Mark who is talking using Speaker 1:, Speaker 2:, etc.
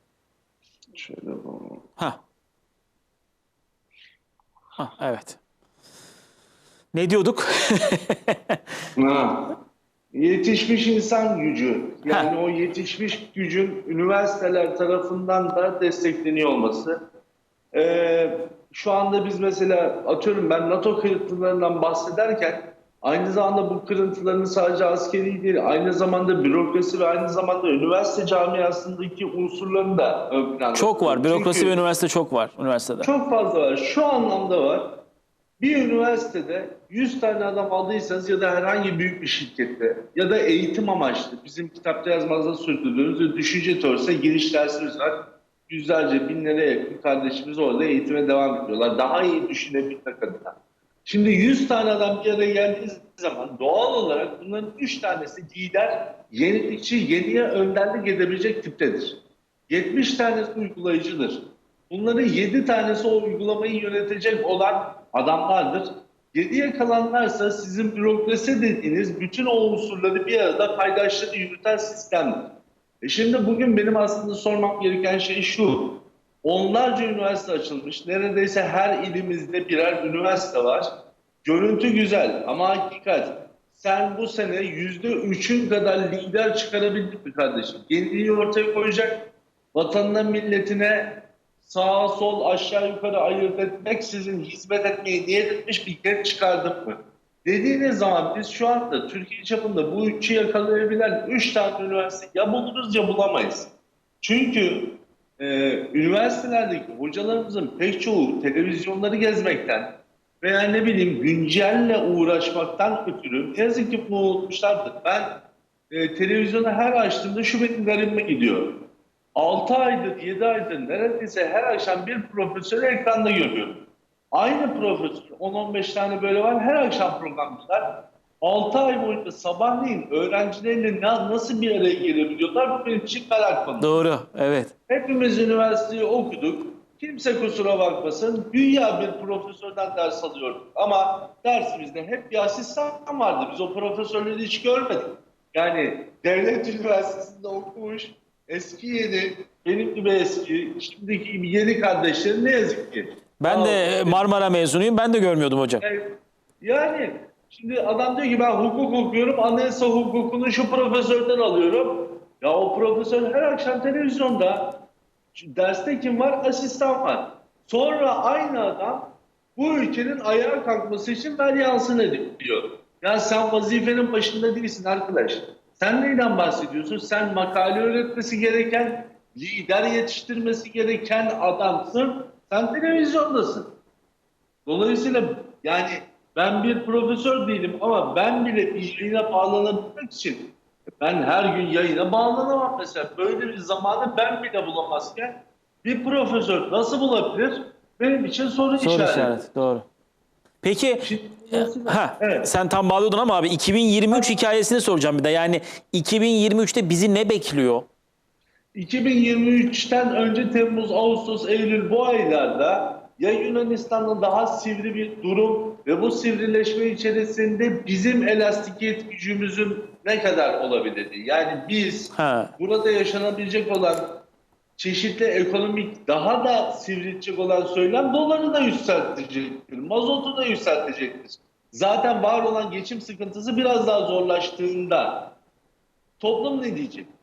Speaker 1: Şöyle bu.
Speaker 2: Ha. Ha evet. Ne diyorduk?
Speaker 1: Ha. Yetişmiş insan gücü. Yani o yetişmiş gücün üniversiteler tarafından da destekleniyor olması. Ee, şu anda biz mesela atıyorum ben NATO kırıntılarından bahsederken aynı zamanda bu kırıntıların sadece askeri değil, aynı zamanda bürokrasi ve aynı zamanda üniversite camiasındaki unsurların da ön planda.
Speaker 2: çok var. Bürokrasi
Speaker 1: Çünkü-
Speaker 2: ve üniversite çok var üniversitede.
Speaker 1: çok fazla var. Şu anlamda var. Bir üniversitede 100 tane adam aldıysanız ya da herhangi büyük bir şirkette ya da eğitim amaçlı bizim kitapta yazmazda sürdürdüğümüz düşünce teorisine giriş dersimiz var. Yüzlerce binlere yakın kardeşimiz orada eğitime devam ediyorlar. Daha iyi düşünebilmek adına. Şimdi 100 tane adam bir araya geldiği zaman doğal olarak bunların 3 tanesi lider, yenilikçi, yeniye önderlik edebilecek tiptedir. 70 tanesi uygulayıcıdır. Bunların 7 tanesi o uygulamayı yönetecek olan adamlardır. Geriye kalanlarsa sizin bürokrasi dediğiniz bütün o unsurları bir arada paydaşları yürüten sistemdir. E şimdi bugün benim aslında sormam gereken şey şu. Onlarca üniversite açılmış. Neredeyse her ilimizde birer üniversite var. Görüntü güzel ama hakikat. Sen bu sene yüzde üçün kadar lider çıkarabildin mi kardeşim? Yeniliği ortaya koyacak. Vatanına, milletine sağa sol aşağı yukarı ayırt etmeksizin hizmet etmeye niyet etmiş bir genç çıkardık mı? Dediğiniz zaman biz şu anda Türkiye çapında bu üçü yakalayabilen üç tane üniversite ya buluruz ya bulamayız. Çünkü e, üniversitelerdeki hocalarımızın pek çoğu televizyonları gezmekten veya ne bileyim güncelle uğraşmaktan ötürü ne yazık ki unutmuşlardır. Ben e, televizyonu her açtığımda şu benim garibime gidiyor. 6 aydır, 7 aydır neredeyse her akşam bir profesörü ekranda görüyorum. Aynı profesör, 10-15 tane böyle var, her akşam programcılar. 6 ay boyunca sabahleyin öğrencileriyle na- nasıl bir araya gelebiliyorlar bu benim için merak konusu.
Speaker 2: Doğru. Evet.
Speaker 1: Hepimiz üniversiteyi okuduk. Kimse kusura bakmasın. Dünya bir profesörden ders alıyorduk. Ama dersimizde hep bir asistan vardı. Biz o profesörleri hiç görmedik. Yani devlet üniversitesinde okumuş, eski yeni, benim gibi eski, şimdiki gibi yeni kardeşlerim ne yazık ki.
Speaker 2: Ben de
Speaker 1: Aa,
Speaker 2: Marmara mezunuyum. Ben de görmüyordum hocam.
Speaker 1: Evet. Yani şimdi adam diyor ki ben hukuk okuyorum, anayasa hukukunu şu profesörden alıyorum. Ya o profesör her akşam televizyonda. Derste kim var? Asistan var. Sonra aynı adam bu ülkenin ayağa kalkması için veryansın diyor. Ya sen vazifenin başında değilsin arkadaş. Sen neyden bahsediyorsun? Sen makale öğretmesi gereken, lider yetiştirmesi gereken adamsın. Sen televizyondasın. Dolayısıyla yani ben bir profesör değilim ama ben bile yayına bağlanabilmek için ben her gün yayına bağlanamam mesela. Böyle bir zamanı ben bile bulamazken bir profesör nasıl bulabilir? Benim için soru,
Speaker 2: Soru
Speaker 1: işareti.
Speaker 2: işareti. Doğru. Peki
Speaker 1: Şimdi
Speaker 2: e, ha,
Speaker 1: evet.
Speaker 2: sen tam bağlıyordun ama abi 2023 hikayesini soracağım bir de. Yani 2023'te bizi ne bekliyor?
Speaker 1: 2023'ten önce Temmuz, Ağustos, Eylül bu aylarda ya Yunanistan'da daha sivri bir durum ve bu sivrileşme içerisinde bizim elastikiyet gücümüzün ne kadar olabildiği. Yani biz
Speaker 2: Ha.
Speaker 1: burada yaşanabilecek olan çeşitli ekonomik daha da sivriltecek olan söylem doları da yükseltecektir. Mazotu da yükseltecektir. Zaten var olan geçim sıkıntısı biraz daha zorlaştığında toplum ne diyecek?